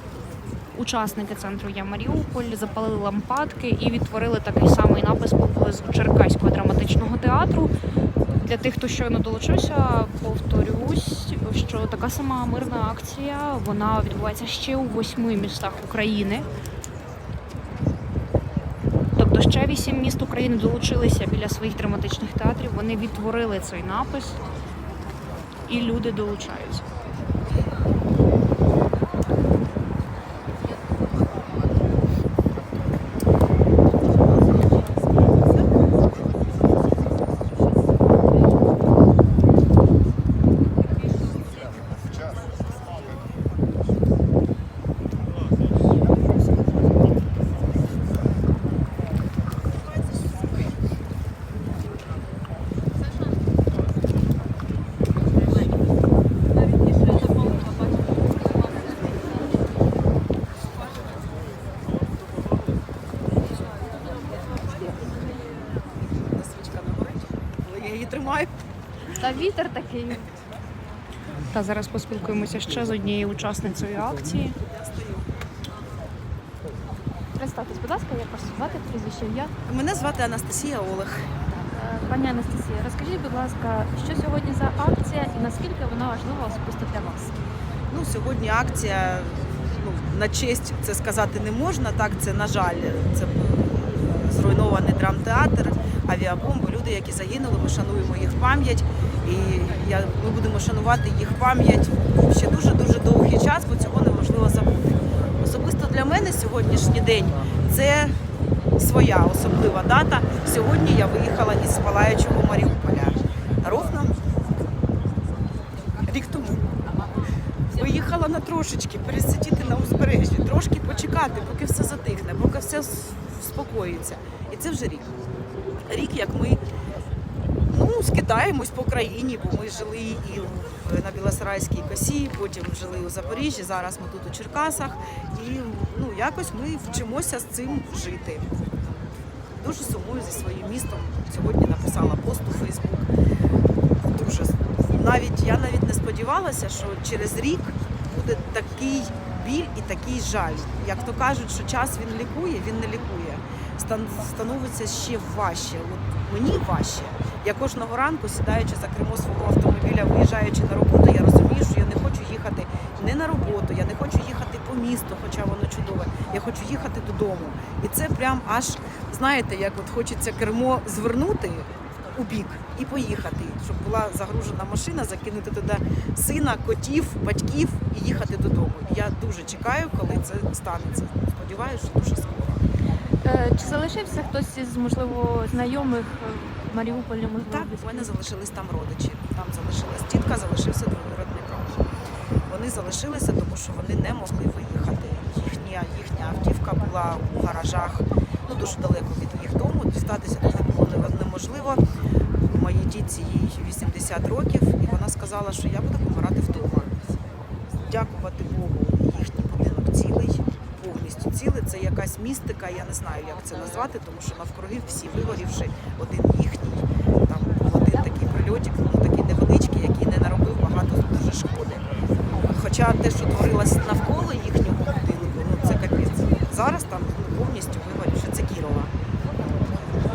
учасники центру Я Маріуполь запалили лампадки і відтворили такий самий напис поблизу Черкаського драматичного театру. Для тих, хто щойно долучився, повторюсь, що така сама мирна акція вона відбувається ще у восьми містах України. Ще вісім міст України долучилися біля своїх драматичних театрів. Вони відтворили цей напис і люди долучаються. Свічка не горить, але я її тримаю. Та вітер такий. Та зараз поспілкуємося ще з однією учасницею акції. Представтесь, будь ласка, як вас звати, прізвище ім'я. Мене звати Анастасія Олег. Е, Пані Анастасія, розкажіть, будь ласка, що сьогодні за акція і наскільки вона важлива особисто для вас? Ну, сьогодні акція ну, на честь це сказати не можна. Так, це на жаль, це е, зруйнований драмтеатр, авіабомби, люди, які загинули. Ми шануємо їх пам'ять. І я, ми будемо шанувати їх пам'ять ще дуже дуже довгий час, бо цього неможливо забути. Особисто для мене сьогоднішній день це своя особлива дата. Сьогодні я виїхала із Палаючого Маріуполя. Ровно рік тому. Виїхала на трошечки, пересидіти на узбережжі, трошки почекати, поки все затихне, поки все спокоїться. Це вже рік. Рік, як ми ну, скидаємось по країні, бо ми жили і на Білосарайській косі, потім жили у Запоріжжі, зараз ми тут у Черкасах. І ну, якось ми вчимося з цим жити. Дуже сумую зі своїм містом. Сьогодні написала пост у Фейсбук. Дуже навіть я навіть не сподівалася, що через рік буде такий біль і такий жаль. Як то кажуть, що час він лікує, він не лікує. Стан становиться ще важче. От мені важче. Я кожного ранку, сідаючи за кермо свого автомобіля, виїжджаючи на роботу, я розумію, що я не хочу їхати не на роботу, я не хочу їхати по місту, хоча воно чудове. Я хочу їхати додому. І це прям аж знаєте, як от хочеться кермо звернути у бік і поїхати, щоб була загружена машина, закинути туди сина, котів, батьків і їхати додому. Я дуже чекаю, коли це станеться. Сподіваюся, що дуже скоро. Е, Чи залишився хтось із, можливо, знайомих е, в Маріуполі, можливо, Так, у мене залишились там родичі. Там залишилась тітка, залишився двоюродний брат. Вони залишилися, тому що вони не могли виїхати. Їхня, їхня автівка була у гаражах, ну дуже далеко від їх дому. Дістатися туди було неможливо. Моїй тітці їй 80 років, і вона сказала, що я буду помирати вдома. Дякувати Богу, їхній будинок повністю цілий. Це якась містика, я не знаю, як це назвати, тому що навкруги всі вигорівши, один їхній, там один такий прильотик, ну такий невеличкий, який не наробив багато дуже шкоди. Хоча те, що творилось навколо їхнього будинку, ну це капець. Зараз там повністю вигорівши, це Кірова.